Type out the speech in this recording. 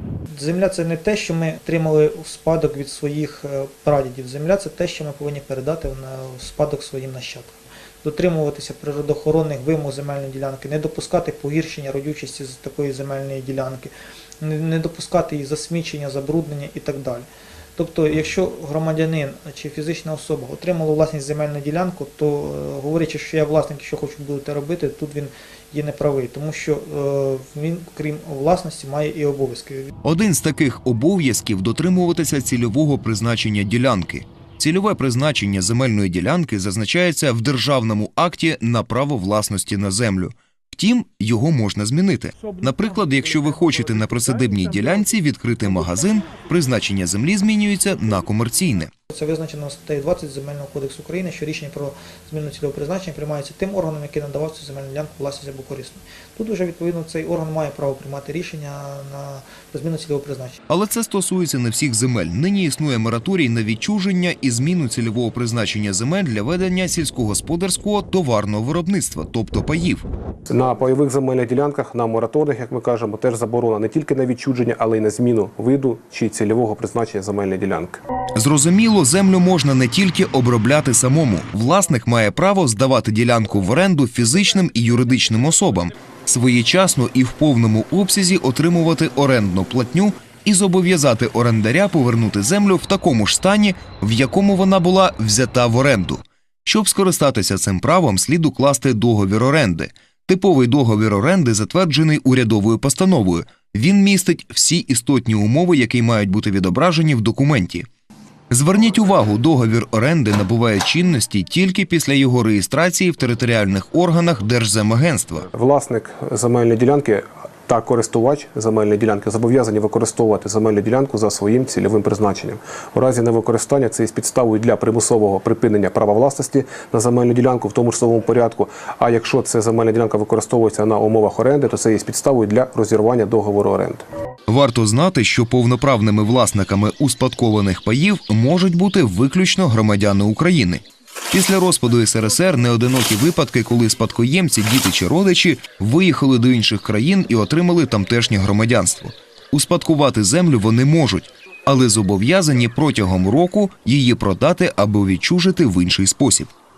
Земля це не те, що ми отримали у спадок від своїх е, прадідів. Земля це те, що ми повинні передати в спадок своїм нащадкам. Дотримуватися природоохоронних вимог земельної ділянки, не допускати погіршення родючості з такої земельної ділянки, не допускати її засмічення, забруднення і так далі. Тобто, якщо громадянин чи фізична особа отримала власність земельну ділянку, то е, говорячи, що я власник, що хочу будете робити, тут він є неправий, тому що е, він, крім власності, має і обов'язки. Один з таких обов'язків дотримуватися цільового призначення ділянки. Цільове призначення земельної ділянки зазначається в державному акті на право власності на землю. Втім, його можна змінити. Наприклад, якщо ви хочете на присадибній ділянці відкрити магазин, призначення землі змінюється на комерційне. Це визначено статтею 20 Земельного кодексу України, що рішення про зміну цільового призначення приймається тим органом, який надавав цю земельну ділянку власність або корисно. Тут вже відповідно цей орган має право приймати рішення на зміну цільового призначення. Але це стосується не всіх земель. Нині існує мораторій на відчуження і зміну цільового призначення земель для ведення сільськогосподарського товарного виробництва, тобто паїв. На пайових земельних ділянках, на мораторних, як ми кажемо, теж заборона не тільки на відчудження, але й на зміну виду чи цільового призначення земельної ділянки. Зрозуміло, землю можна не тільки обробляти самому. Власник має право здавати ділянку в оренду фізичним і юридичним особам, своєчасно і в повному обсязі отримувати орендну платню і зобов'язати орендаря повернути землю в такому ж стані, в якому вона була взята в оренду. Щоб скористатися цим правом, слід укласти договір оренди. Типовий договір оренди затверджений урядовою постановою. Він містить всі істотні умови, які мають бути відображені в документі. Зверніть увагу, договір оренди набуває чинності тільки після його реєстрації в територіальних органах Держземагентства. Власник земельної ділянки та користувач земельної ділянки зобов'язані використовувати земельну ділянку за своїм цільовим призначенням. У разі невикористання це є підставою для примусового припинення права власності на земельну ділянку в тому ж самому порядку. А якщо ця земельна ділянка використовується на умовах оренди, то це є підставою для розірвання договору оренди. Варто знати, що повноправними власниками успадкованих паїв можуть бути виключно громадяни України. Після розпаду СРСР неодинокі випадки, коли спадкоємці, діти чи родичі виїхали до інших країн і отримали тамтешнє громадянство. Успадкувати землю вони можуть, але зобов'язані протягом року її продати або відчужити в інший спосіб.